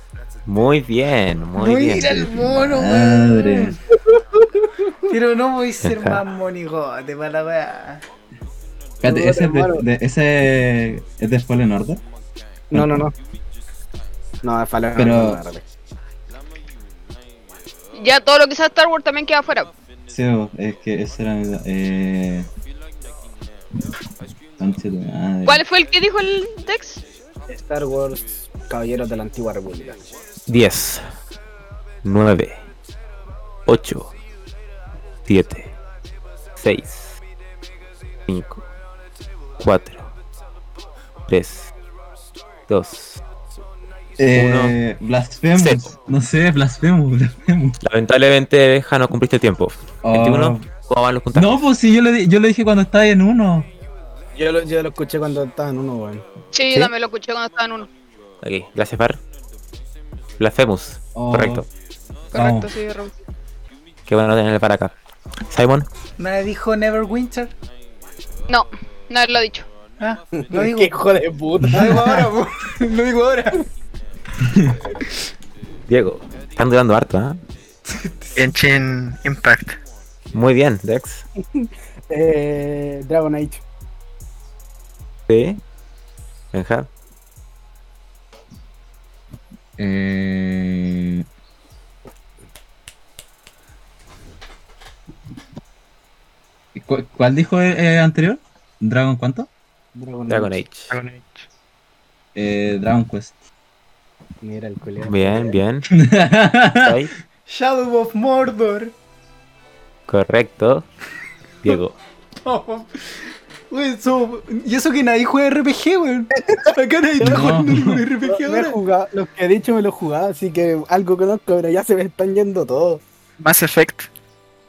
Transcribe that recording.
muy bien, muy bien. Mira el mono, weón. Madre. Pero no voy a ser más monigote para la weá. Espérate, ¿ese, es de, de- ese es de Fallen Order? No, no, no. No, es Fallen Pero- Order. Ya todo lo que sea Star Wars también queda afuera. Sí, bo, es que ese era mi... da- Eh... Conche tu madre. ¿Cuál fue el que dijo el Dex? Star Wars, Caballeros de la Antigua República. 10, 9, 8, 7, 6, 5, 4, 3, 2. Eh, Blasphemous. Cero. No sé, Blasphemous, Blasphemous. Lamentablemente, Ja, no cumpliste el tiempo. Oh. 21, ¿cómo van los contados? No, pues si yo lo, di- yo lo dije cuando estaba en uno. Yo lo, yo lo escuché cuando estaba en uno, weón. Sí, ¿Sí? yo también lo escuché cuando estaba en uno. Ok, gracias, Bar. Blasphemous, Oh. correcto. Correcto, Vamos. sí, Raúl. Qué bueno tenerle para acá. Simon, ¿Me dijo Neverwinter? No, no haberlo dicho. Ah, lo digo. Qué hijo de puta. Lo digo ahora, po. Lo digo ahora. Diego, están durando harto, ¿ah? Genshin Impact. Muy bien, Dex. Eh, Dragon Age. Sí. Benja. Eh... ¿Y cu- ¿Cuál dijo eh, anterior? ¿Dragon cuánto? Dragon Age. Dragon Age. Eh, Dragon Quest. Mira el culiado. Bien, bien. Ahí. Shadow of Mordor. Correcto. Diego. Oh, Wey, so- y eso que nadie juega RPG, weón. Acá nadie está No. jugando ningún RPG Me he ahora. jugado, lo que he dicho me lo he jugado, así que algo conozco, pero ya se me están yendo todos. Mass Effect.